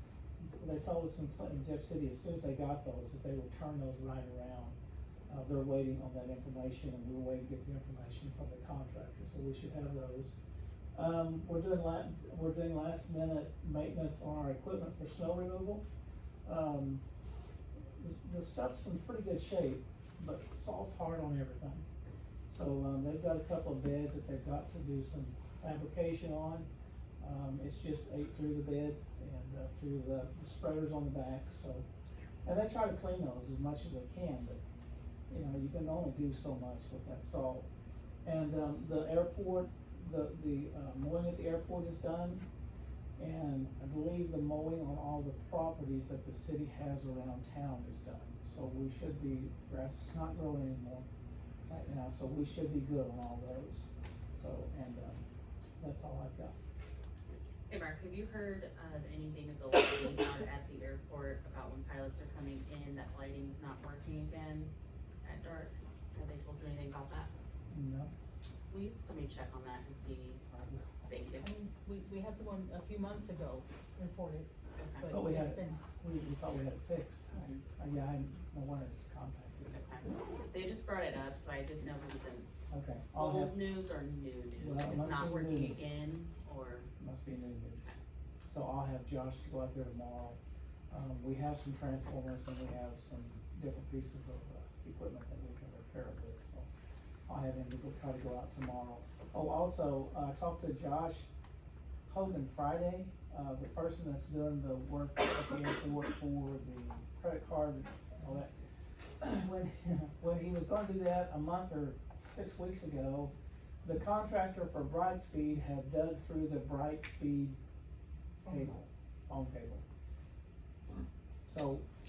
they told us in Clinton, Jeff City, as soon as they got those, that they would turn those right around. Uh, they're waiting on that information, and we're waiting to get the information from the contractor, so we should have those. Um, we're doing la- we're doing last minute maintenance on our equipment for snow removal. Um, the, the stuff's in pretty good shape, but salt's hard on everything. So, um, they've got a couple of beds that they've got to do some fabrication on. Um, it's just ate through the bed and, uh, through the spreaders on the back, so. And they try to clean those as much as they can, but, you know, you can only do so much with that salt. And, um, the airport, the, the, uh, mowing at the airport is done. And I believe the mowing on all the properties that the city has around town is done. So we should be, grass is not growing anymore right now, so we should be good on all those. So, and, um, that's all I've got. Hey Mark, have you heard of anything of the lighting down at the airport about when pilots are coming in, that lighting's not working again at dark? Have they told you anything about that? No, Will you, somebody check on that and see, I will. thank you, I mean, we, we had someone a few months ago report it, okay, Oh, but we had it's it. been, We, we thought we had it fixed. Mhm. Uh, Yeah, I, no one has contacted. okay. They just brought it up, so I didn't know if it was in Okay, I'll have, old news or new news, Well, it if must it's not be working new. again, or, must be new news. So I'll have Josh to go out there tomorrow. Um, we have some transformers and we have some different pieces of, uh, equipment that we can repair with, so. I'll have him to go, try to go out tomorrow. Oh, also, uh, I talked to Josh Hogan Friday, uh, the person that's doing the work at the airport for the credit card and all that. When, when he was gonna do that a month or six weeks ago, the contractor for Brightspeed had dug through the Brightspeed cable, phone cable. So,